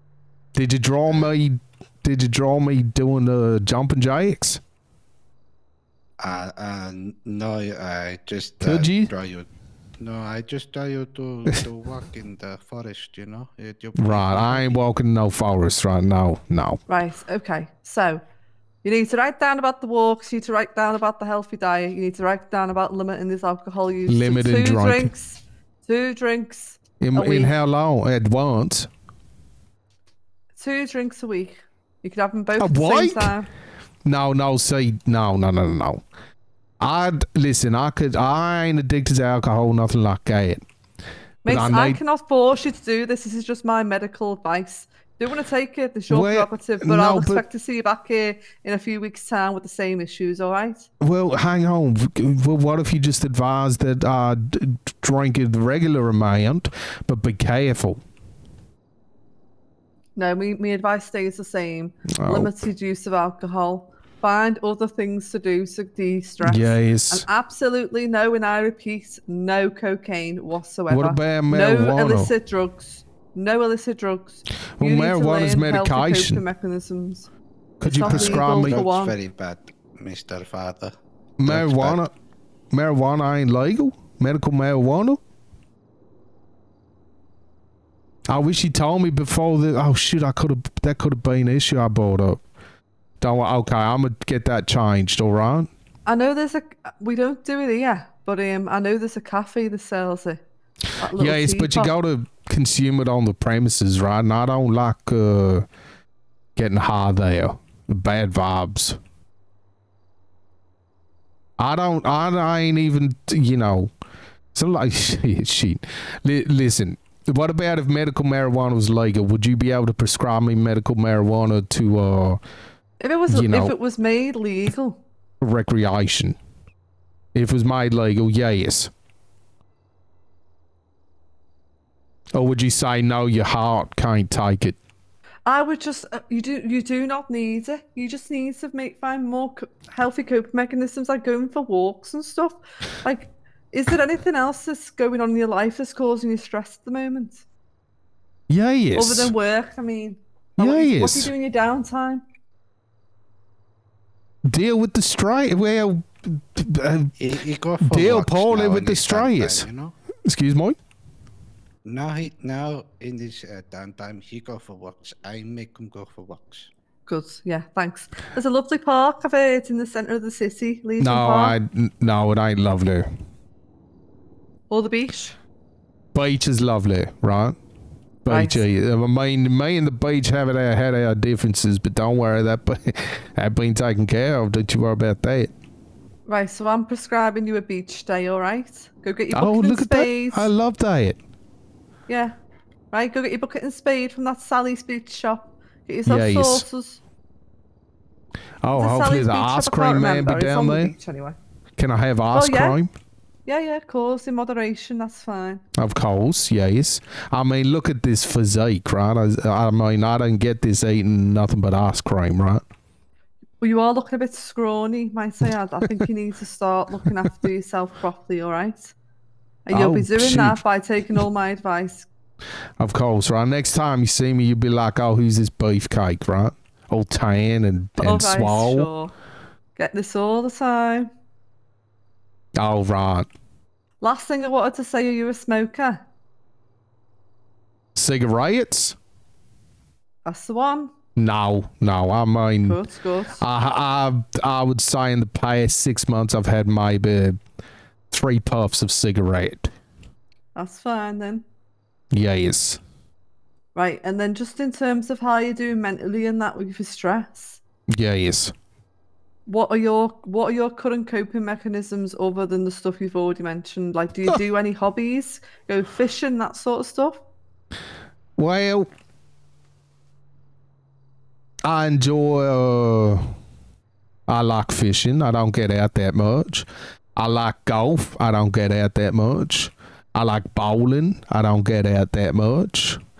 Did you draw me? Did you draw me doing the jumping jacks? Uh, uh, no, I just uh, Could you? draw you. No, I just tell you to, to walk in the forest, you know? It, you Right, I ain't walking no forest right now. No. Right, okay. So you need to write down about the walks, you need to write down about the healthy diet, you need to write down about limiting this alcohol use. to Limiting two drink. drinks. Two drinks. In, Are in we- how long? At once? Two drinks a week. You could have them both A at the same week? time. No, no, see, no, no, no, no, no. I'd listen. I could. I ain't addicted to alcohol, nothing like that. Mate, I I, might- cannot force you to do this. This is just my medical advice. Do you want to take it? It's your Well, prerogative, but no, I'll but- expect to see you back here in a few weeks' time with the same issues, all right? Well, hang on. Well, what if you just advise that I d- drink a regular amount, but be careful? No, me, my advice stays the same. Oh. Limited use of alcohol. Find other things to do to de-stress. And Yes. absolutely no, and I repeat, no cocaine whatsoever. What about No marijuana? illicit drugs. No illicit drugs. Well, You need to marijuana's learn healthy coping medication. mechanisms. Could you not prescribe me legal. That's Go on. very bad, Mr. Father. marijuana? Marijuana ain't legal. Medical marijuana. I wish you told me before that. Oh shoot! I could have. That could have been an issue I brought up. Don't. wor- Okay, I'm gonna get that changed. All right. I know there's a. We don't do it here, but um, I know there's a cafe that sells it. That little Yes, but you got teapot. to consume it on the premises, right? And I don't like uh, getting high there. Bad vibes. I don't. I, I ain't even. You know. So like shit. shit. Li- listen. What about if medical marijuana was legal? Would you be able to prescribe me medical marijuana to uh, If it was, you know. if it was made legal, recreation? If it was made legal, yes. Or would you say no? Your heart can't take it. I would just. Uh, you do. You do not need it. You just need to make find more co- healthy coping mechanisms, like going for walks and stuff. Like, is there anything else that's going on in your life that's causing you stress at the moment, Yes. other than work? I mean, Like, what, do you- what do you Yes. do in your downtime? Deal with the strike. Well, uh, He, he go for Deal walks poorly now with in his destroyers. downtime, You know? excuse me. Now, he, now in this uh, downtime, he go for walks. I make him go for walks. Good. Yeah. Thanks. There's a lovely park. I've heard in the centre of the city, Legion No, I Park n- no, it ain't lovely. or the beach. Beach is lovely, right? Right. Beach. eh, I mean, me and the beach have it, had our differences, but don't worry, that be- that been taken care of. Don't you worry about that. Right, so I'm prescribing you a beach day, all right? Go get your bucket Oh, look and at that! spade. I love that. Yeah. Right, go get your bucket and spade from that Sally's Beach shop. Get yourself Yes. sauces. Oh, Is it hopefully Sally's the Beach ice shop? I can't cream man remember. be It's down on the there. beach anyway. Can I have ice Oh, yeah. cream? Yeah, yeah, of course, in moderation, that's fine. Of course, yes. I mean, look at this physique, right? I, I mean, I don't get this eating nothing but ice cream, right? Well, you are looking a bit scrawny, might I add. I think you need to start looking after yourself properly, all right? And you'll be Oh, doing that shoot. by taking all my advice. Of course, right? Next time you see me, you'll be like, oh, who's this beefcake, right? All tan and, all and right, swole. sure. Get this all the time. Oh, right. Last thing I wanted to say, are you a smoker? Cigarettes? That's the one. No, no. I mean, Good, good. Uh, I, I, I would say in the past six months, I've had maybe three puffs of cigarette. That's fine then. Yes. Right, and then just in terms of how you're doing mentally and that with your stress, Yes. what are your what are your current coping mechanisms other than the stuff you've already mentioned? Like, do you do any hobbies? Go fishing, that sort of stuff? Well, I enjoy. Uh, I like fishing. I don't get out that much. I like golf. I don't get out that much. I like bowling. I don't get out that much.